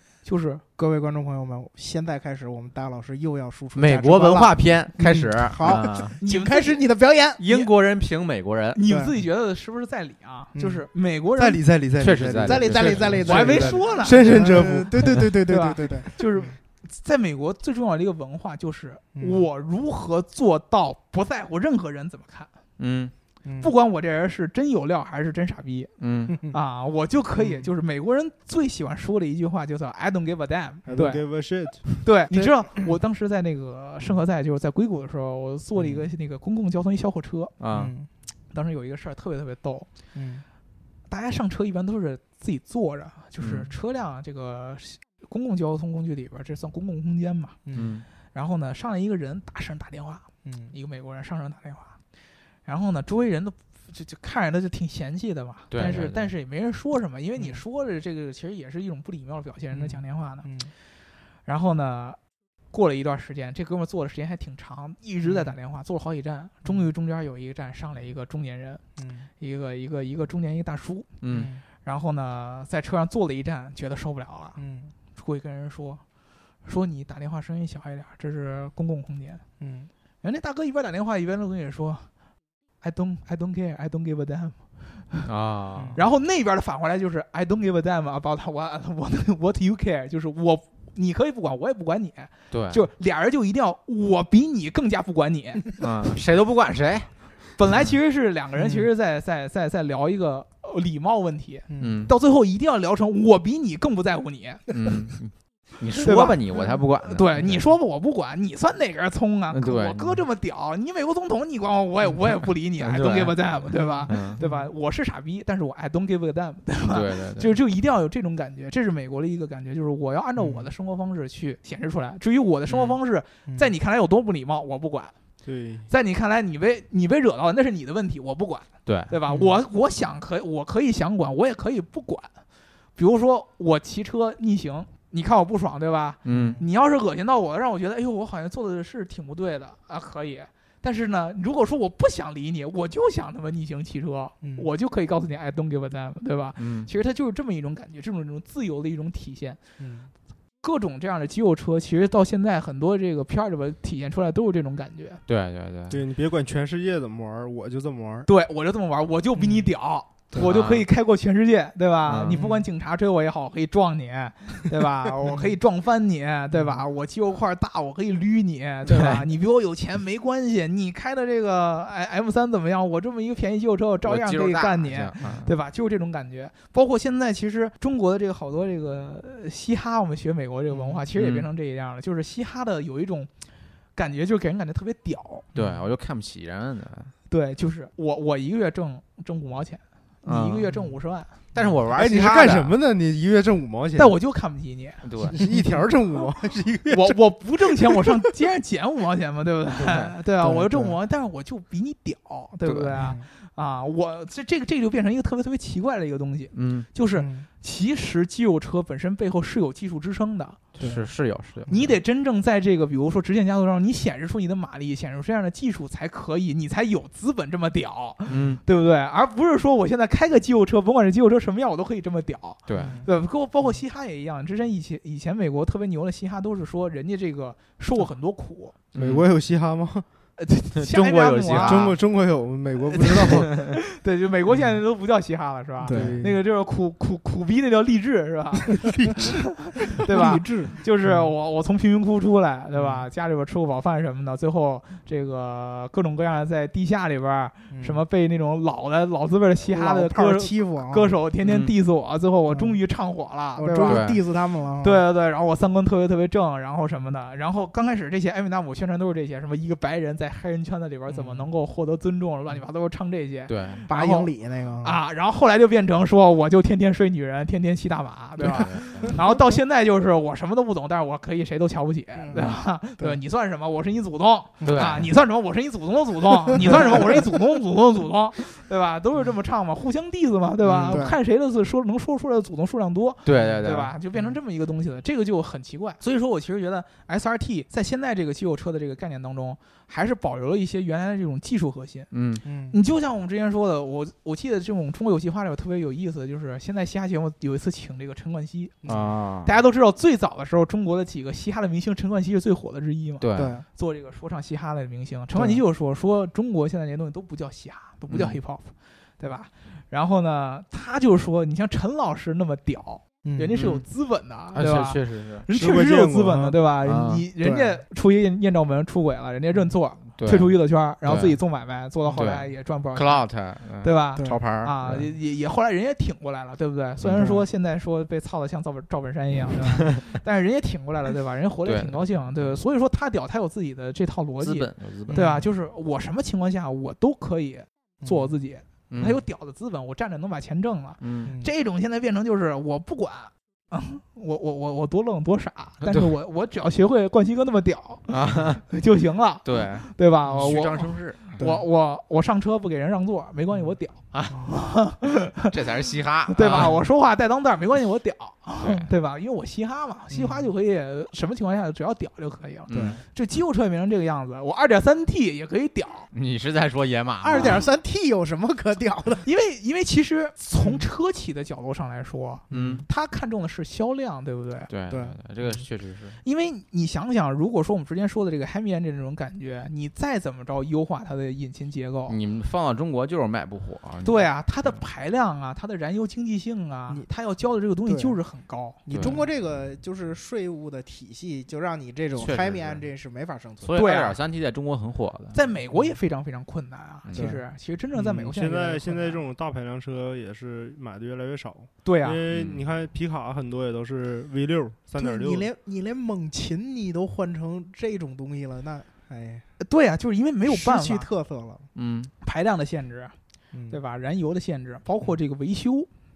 就是各位观众朋友们，现在开始，我们大老师又要输出美价值国观文了，化篇开始，嗯好啊你请们开自己始你的表演。英国人评美国人，你们对自己觉得是不是在理啊？就嗯是美国人在理在理在理，确实在在理理在确理实在理在我还理没确实说呢，深深折呃服。对对对对对对吧对对对，就是在美国最重要的一个文化就是嗯我如何做到不在乎任何人怎么看，嗯嗯不管我这人是真有料还是真傻逼，嗯，啊，我就可以，嗯就是美国人最喜欢说的一句话，叫做 "I don't give a damn"。对对，give a shit。对，你知道我当时在那个圣何塞，就是在硅谷的时候，我坐了一个那个公共交通一小火车，啊，嗯当时有一个事儿特别特别逗，嗯大家上车一般都是自己坐着，就是嗯车辆啊这个公共交通工具里边儿，这算公共空间嘛。嗯嗯然后呢，上来一个人大声打电话，嗯一个美国人上车打电话，然后呢，周围人都就就看着他就挺嫌弃的嘛，对但对是对但是也没人说什么，因为你嗯说的这个其实也是一种不礼貌的表现，人家嗯讲电话呢。嗯然后呢，过了一段时间，这哥们儿坐的时间还挺长，一直在打嗯电话，坐了好几站，终于中间有一个站上来一个中年人，嗯一个一个一个中年一个大叔，嗯，然后呢，在车上坐了一站，觉得受不了了，嗯过去跟人说，说你打电话声音小一点，这是公共空间。嗯人家大哥一边打电话一边都跟你说，I don't I don't care I don't give a damn。啊嗯，然后那边的反过来就是 I don't give a damn about what what what you care，就是我你可以不管，我也不管你，对，就俩人就一定要我比你更加不管你。啊， 谁都不管谁，本来其实是两个人，嗯其实在在在在聊一个呃礼貌问题，嗯嗯到最后一定要聊成我比你更不在乎你。嗯，你对说吧吧你，我才不管呢。对，你说吧，我不管，你算哪根葱啊？嗯对我哥这么屌，你美国总统你管我，我 也我也不理你，I don't 对 give a damn，对吧？嗯，对吧？我是傻逼，但是我 I don't give a damn，对吧？对对 对，就就一定要有这种感觉，这是美国的一个感觉，就是我要按照我的生活方式去显示出来。至于我的生活方式，嗯在你看来有多不礼貌，我不管；对，在你看来你被你被惹到了，那是你的问题，我不管，对对吧？嗯我我想可以我可以想管，我也可以不管。比如说我骑车逆行，你看我不爽，对吧？嗯你要是恶心到我，让我觉得哎呦，我好像做的是挺不对的啊，可以。但是呢，如果说我不想理你，我就想他妈逆行骑车，嗯我就可以告诉你 I don't give a damn，对吧？嗯其实它就是这么一种感觉，这种这种自由的一种体现。嗯各种这样的肌肉车，其实到现在很多这个片儿里边体现出来都是这种感觉。对对对，对你别管全世界怎么玩儿，我就这么玩儿。对我就这么玩，我就比你嗯屌。对啊我就可以开过全世界，对吧？嗯你不管警察追我也好，我可以撞 你，对吧？我可以撞翻你，嗯对吧？我肌肉块儿大，我可以捋你，对吧？你比我有钱没关系，你开的这个 M 三怎么样？我这么一个便宜肌肉车，我照我样肌可肉以大干你。这样啊对吧？就是这种感觉。包括现在，其实中国的这个好多这个呃嘻哈，我们学美国这个文嗯化，其实也变成这样了。就是嘻哈的有一种感觉，就是给人感觉特别屌。对，我就看不起人。对，就是我我一个月挣挣五毛钱，你一个月挣五十万，但是我玩哎，你其是他干的什？么呢？你一月挣五毛钱，但我就看不起你。对，一条挣五毛，是一个月我我不挣钱，我上街上捡五毛钱嘛，对不对？对 对啊，对我就挣对五毛，但是我就比你屌，对不对对啊？啊，我这这个这个就变成一个特别特别奇怪的一个东西，嗯，就是嗯其实肌肉车本身背后是有技术支撑的，对是是有是有，你得真正在这个比如说直线加速上，你显示出你的马力，显示出这样的技术才可以，你才有资本这么屌，嗯，对不对？而不是说我现在开个肌肉车，甭管是肌肉车什么样，我都可以这么屌。对，对，包包括嘻哈也一样。之前以前以前美国特别牛的嘻哈，都是说人家这个受过很多苦， 美国有嘻哈吗？呃，对中国嗯有嘻哈啊中国中国有，美国不知道。对，就美国现在都不叫嘻哈了，是 吧？对那个就是苦苦苦逼，那叫励志，是吧？ 励志， 对吧励？嗯志，就是我我从贫民窟出来，对吧？家里边吃不饱饭什么的，最后这个各种各样的在地下里边儿，嗯什么被那种老的老字辈的嘻哈的老炮儿歌欺负我，歌手天天嗯 diss 我，最后我嗯终于唱火了，我对终于吧？对 diss 他们了，对，对对，然后我三观特别特别正，然后什么的，然后刚开始这些哎艾米纳姆宣传都是这些，什么一个白人在黑人圈子里边怎么嗯能够获得尊重，乱七八糟唱这些，对，八然后英里那个，啊，然后后来就变成说我就天天睡女人，天天吸大麻，对 吧？然后到现在就是我什么都不懂，但是我可以谁都瞧不起，嗯对吧？对吧你算什么？我是你祖宗对啊！你算什么？我是你祖宗的祖 宗，你算什么？我是你祖宗祖宗的祖宗，对吧？都是这么唱嘛，互相 diss 嘛，对吧？嗯对看谁的字说能说出来的祖宗数量多，对对嗯对？吧？就变成这么一个东西了，这个就很奇怪。所以说我其实觉得 SRT 在现在这个肌肉车的这个概念当中，还是保留了一些原来的这种技术核心。嗯，嗯，你就像我们之前说的，我我记得这种中国有嘻哈里有特别有意思的，就是现在嘻哈节目有一次请这个陈冠希，嗯啊，大家都知道最早的时候中国的几个嘻哈的明星，陈冠希是最火的之一嘛，对对，做这个说唱嘻哈的明星，陈冠希就说说中国现在这些东西都不叫嘻哈，都不叫嗯 hip hop，、对吧？然后呢，他就说，你像陈老师那么屌，嗯人家是有嗯资本的，啊对吧？是确实是，人吃确过实是有见资过本的，啊对吧？啊你人家出一艳艳照门出轨了，人家认错，对退出娱乐圈儿，然后对自己做买卖，做到后来也赚不少钱， clout，嗯对吧？对潮牌儿啊，也对嗯也也后来人也挺过来了，对不对？虽然说现在说被操的像赵本赵本山一样，对 吧？但是人也挺过来了，对吧？人家活得也对挺高兴，对吧所以说他屌，他有自己的这套逻资辑，本有资本，对吧？啊就是我什么情况下我都可以做我自己，嗯他有屌的资本，我站着能把钱挣了。嗯，嗯，这种现在变成就是我不管。 啊我我我我多愣多傻，但是啊对我我只要学会冠希哥那么屌啊， 就行了， 对，对吧？哦我虚我张声 嗯势，对我我我上车不给人让座没关系，我屌，这才是嘻哈 ，对吧？啊我说话带脏字儿没关系，我屌， 对对吧？因为我嘻哈嘛，嘻哈就可以，什么情况下只要屌就可以了。对嗯这肌肉车也变成这个样子，我二点三 T 也可以屌，你是在说野马吗？二点三 T 有什么可屌的？因为因为其实从车企的角度上来说，嗯，他看重的是销量，对不对？嗯对对对，这个确实是，因为你想想，如果说我们之前说的这个 Hemi Engine 这种感觉，你再怎么着优化它的引擎结嗯构，你们放到中国就是卖不火，哦对，啊，它的排量啊，它的燃油经济性啊嗯你，它要交的这个东西对就是很高。你对中国这个就是税务的体系，就让你这种确实 h a 是 m 这是没法生存。所以对二啊点三 T 在中国很火的，在美国也非常非常困难啊。嗯其实，其实真正在美国在现现在嗯现在这种大排量车也是买的越来越少，对因啊，为你嗯看皮卡很多也都是 V 六、三对点你六，连你连猛禽你都换成这种东西了，那哎，对啊，就是因为没有办失去法特色了，嗯，排量的限制，嗯对？吧？燃油的限制，包括这个维修，